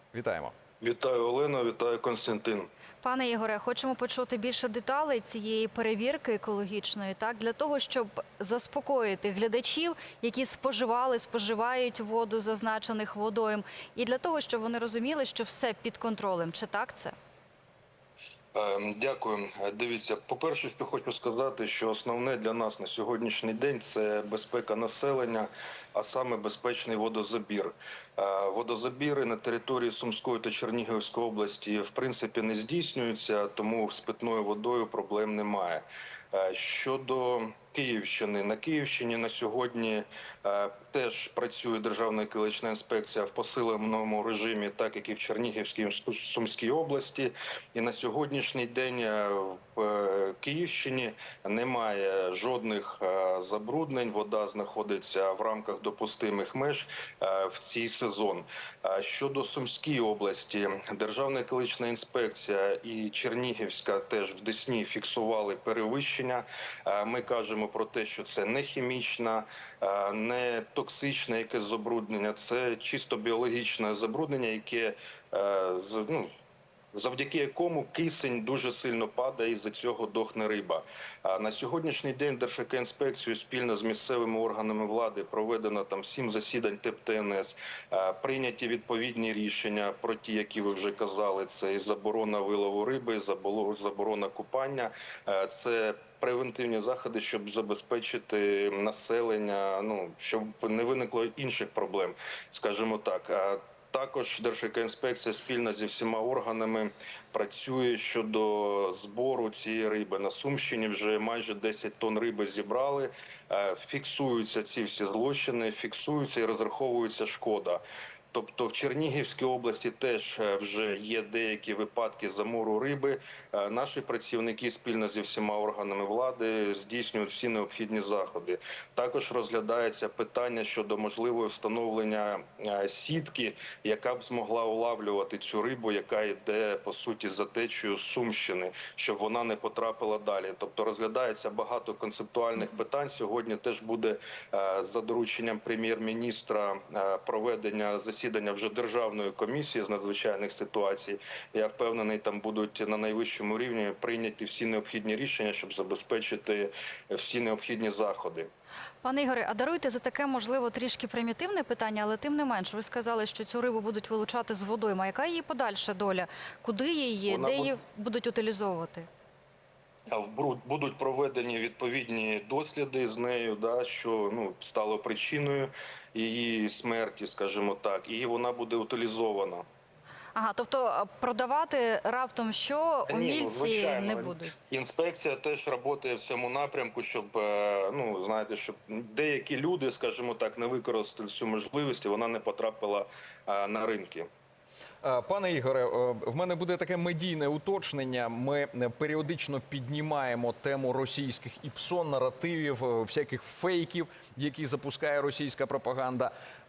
Вітаємо. Вітаю Олено, вітаю Константин. Пане Ігоре, хочемо почути більше деталей цієї перевірки екологічної, так для того, щоб заспокоїти глядачів, які споживали, споживають воду зазначених водойм, і для того, щоб вони розуміли, що все під контролем. Чи так це? Е, Дякую. Дивіться, по-перше, що хочу сказати, що основне для нас на сьогоднішній день це безпека населення, а саме безпечний водозабір. Е, Водозабіри на території Сумської та Чернігівської області в принципі не здійснюються, тому з питною водою проблем немає. Е, Щодо Київщини, на Київщині на сьогодні е, теж працює Державна екологічна інспекція в посиленому режимі, так як і в Чернігівській і Сумській області. І на сьогоднішній день е, в Київщині немає жодних забруднень. Вода знаходиться в рамках допустимих меж в цей сезон. Щодо Сумської області, Державна екологічна інспекція і Чернігівська теж в Десні фіксували перевищення. Е, Ми кажемо про те, що це не хімічна, е, не токсичне якесь забруднення, це чисто біологічне забруднення, яке е, ну, завдяки якому кисень дуже сильно падає, і за цього дохне риба. А на сьогоднішній день Держекоінспекцією спільно з місцевими органами влади проведено там сім засідань ТЕП ТНС, е, прийняті відповідні рішення про ті, які ви вже казали. Це і заборона вилову риби, заборона купання. Це превентивні заходи, щоб забезпечити населення, ну щоб не виникло інших проблем, скажімо так. Також Держекоінспекція спільно зі всіма органами працює щодо збору цієї риби. На Сумщині вже майже 10 тонн риби зібрали. Е, Фіксуються ці всі злочини, фіксуються і розраховується шкода. Тобто в Чернігівській області теж е, вже є деякі випадки замору риби. Е, Наші працівники спільно зі всіма органами влади здійснюють всі необхідні заходи. Також розглядається питання щодо можливого встановлення е, сітки, яка б змогла улавлювати цю рибу, яка йде по суті за течею з Сумщини, щоб вона не потрапила далі. Тобто розглядається багато концептуальних питань. Сьогодні теж буде за дорученням прем'єр-міністра проведення засідання вже державної комісії з надзвичайних ситуацій. Я впевнений, там будуть на найвищому рівні прийняті всі необхідні рішення, щоб забезпечити всі необхідні заходи. Пане Ігоре, а даруйте за таке, можливо, трішки примітивне питання, але тим не менш, ви сказали, що цю рибу будуть вилучати з водою. Яка її подальша доля? Куди її, Вона де буде- її будуть утилізовувати? Бруд будуть проведені відповідні досліди з нею, да що ну стало причиною її смерті, скажімо так, і вона буде утилізована. Ага, тобто продавати раптом що Ні, ну, не будуть. Інспекція теж працює в цьому напрямку, щоб е, ну знаєте, щоб деякі люди, скажімо так, не використали цю можливість, і вона не потрапила е, на ринки. Е, Пане Ігоре, е, в мене буде таке медійне уточнення. Ми е, періодично піднімаємо тему російських іпсон, наративів, всяких фейків, які запускає російська пропаганда.